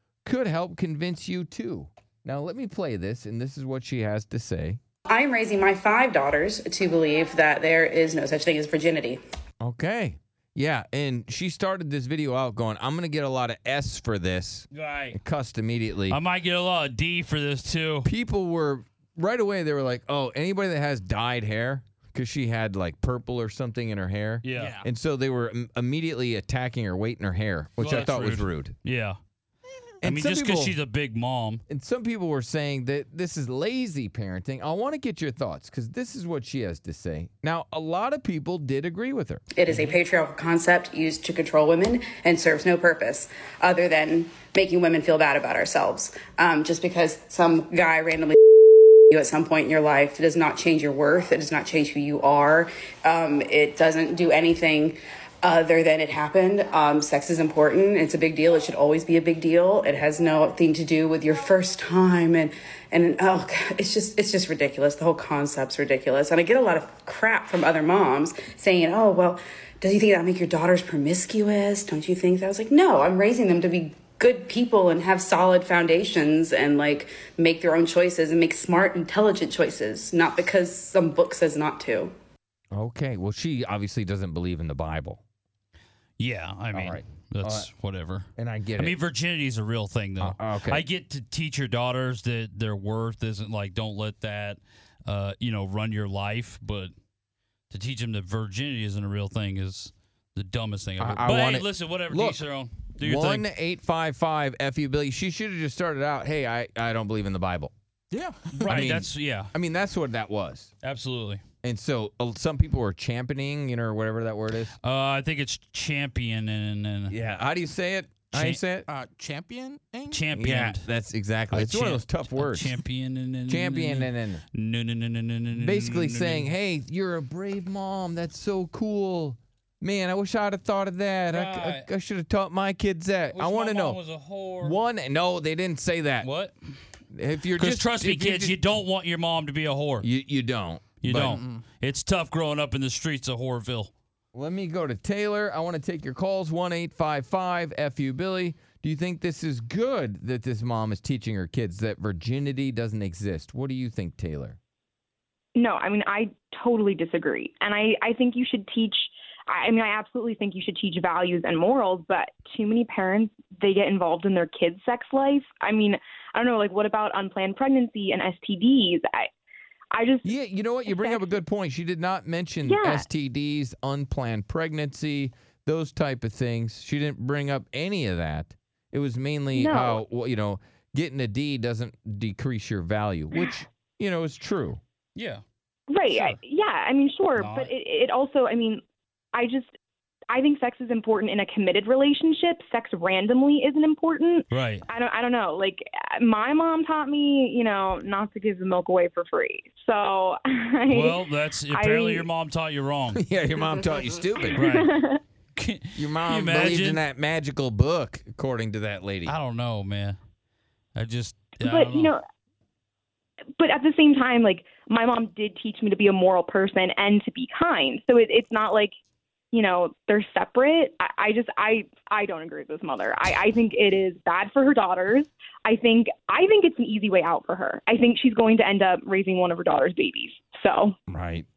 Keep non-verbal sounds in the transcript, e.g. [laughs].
could help convince you too. Now, let me play this, and this is what she has to say. I'm raising my five daughters to believe that there is no such thing as virginity. Okay. Yeah, and she started this video out going, I'm going to get a lot of S for this. Right. Cussed immediately. I might get a lot of D for this too. People were right away, they were like, oh, anybody that has dyed hair, because she had like purple or something in her hair. Yeah. And so they were im- immediately attacking her weight in her hair, which Well, I that's thought was rude. Yeah. I And mean, some just because people- she's a big mom. And some people were saying that this is lazy parenting. I want to get your thoughts because this is what she has to say. Now, a lot of people did agree with her. It is a patriarchal concept used to control women and serves no purpose other than making women feel bad about ourselves. Um, just because some guy randomly you at some point in your life it does not change your worth. It does not change who you are. Um, it doesn't do anything other than it happened. Um, sex is important. It's a big deal. It should always be a big deal. It has nothing to do with your first time and and oh, God, it's just it's just ridiculous. The whole concept's ridiculous. And I get a lot of crap from other moms saying, "Oh, well, does you think that make your daughters promiscuous? Don't you think that?" I was like, "No, I'm raising them to be good people and have solid foundations and like make their own choices and make smart, intelligent choices, not because some book says not to. Okay. Well, she obviously doesn't believe in the Bible. Yeah. I mean, right. that's All right. whatever. And I get I it. mean, virginity is a real thing, though. Uh, okay. I get to teach your daughters that their worth isn't like, don't let that, uh, you know, run your life. But to teach them that virginity isn't a real thing is the dumbest thing I- I've heard. I but want hey, it- listen, whatever. Look, teach their own. Do your One thing. eight five five fu Billy. She should have just started out. Hey, I, I don't believe in the Bible. Yeah. Right. mean- that's, yeah, I mean, that's what that was. absolutely. And so uh, some people were championing, you know, or whatever that word is. Uh, I think it's champion and, and Yeah. How do you say it? How do you Cha- say it? Uh, champion? champion. yeah, that's exactly. It's one of those tough words. Champion and, and Champion and and, then no, no, no, no, no, no, no, basically no, no, saying, no. "Hey, you're a brave mom. That's so cool, man. I wish I'd have thought of that. I- I, Right. should have taught my kids that. I Wish want to my mom know." was a whore. One, no, they didn't say that. What? If you're Because just trust me, if you're kids, just- you don't want your mom to be a whore. You, you you don't But mm. don't. It's tough growing up in the streets of Whoreville. Let me go to Taylor. I want to take your calls. One eight five five fu Billy. Do you think this is good that this mom is teaching her kids that virginity doesn't exist? What do you think, Taylor? No, I mean I totally disagree, and I I think you should teach. I I mean, I absolutely think you should teach values and morals, but too many parents they get involved in their kids' sex life. I mean, I don't know, like what about unplanned pregnancy and STDs? I I just Yeah, you know what? You bring up a good point. She did not mention Yeah. STDs, unplanned pregnancy, those type of things. She didn't bring up any of that. It was mainly No. how well, you know getting a D doesn't decrease your value, which you know is true. Yeah. Right. Sure. I, yeah. I mean, sure. No, I- but it, it also, I mean, I just, I think sex is important in a committed relationship. Sex randomly isn't important. Right. I don't, I don't know. Like, uh, my mom taught me, you know, not to give the milk away for free. So, I, Well, that's apparently I- your mom taught [laughs] you wrong. [laughs] yeah, your mom taught you stupid. Right. [laughs] Your mom you believed imagine? in that magical book, according to that lady. I don't know, man. I just. I but don't you know but at the same time like my mom did teach me to be a moral person and to be kind so it, it's not like you know they're separate I, I just i i don't agree with this mother I, I think it is bad for her daughters i think i think it's an easy way out for her i think she's going to end up raising one of her daughter's babies so Right.